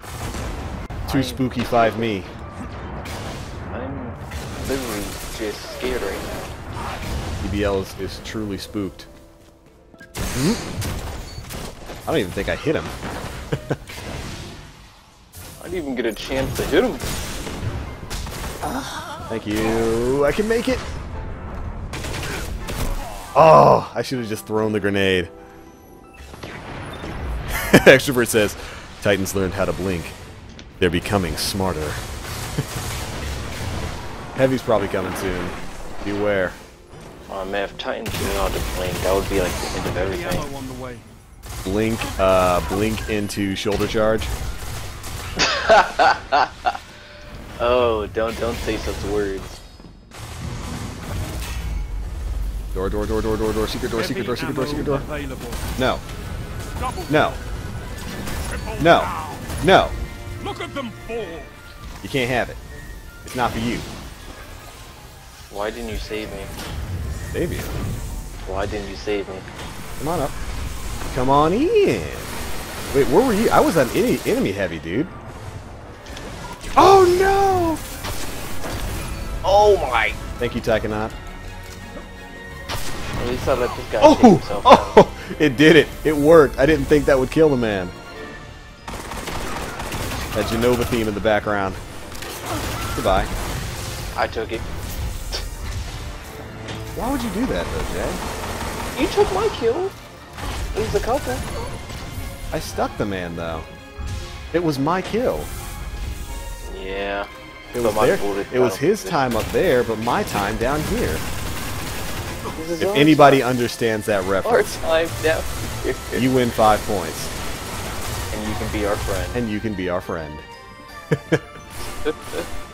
Too spooky, five me. I'm literally just scared right now. TBL is, is truly spooked. Hmm? I don't even think I hit him. I didn't even get a chance to hit him. Thank you. I can make it. Oh, I should have just thrown the grenade. Extrovert says, Titans learned how to blink. They're becoming smarter. Heavy's probably coming soon. Beware. Oh man, if Titans knew how to blink, that would be like the end of everything. Ammo on the way. Blink, uh, blink into shoulder charge. Oh, don't don't say such words. Door, door, door, door, door, door, secret door, secret door, secret door, secret door. Available. No, no, triple no, no. Look at them fall. You can't have it. It's not for you. Why didn't you save me? Save you. Why didn't you save me? Come on up. Come on in. Wait, where were you? I was on any enemy heavy, dude. Oh no! Oh my! Thank you, Taikanaut. At least I let this guy take Oh! himself out. Oh! It did it. It worked. I didn't think that would kill the man. That Genova theme in the background. Goodbye. I took it. Why would you do that, though, Jay? You took my kill. It was a couple. I stuck the man, though. It was my kill. Yeah. It was, my their- it was his time up there, but my time down here. If anybody time. understands that reference, time down here. you win five points, and you can be our friend. and you can be our friend.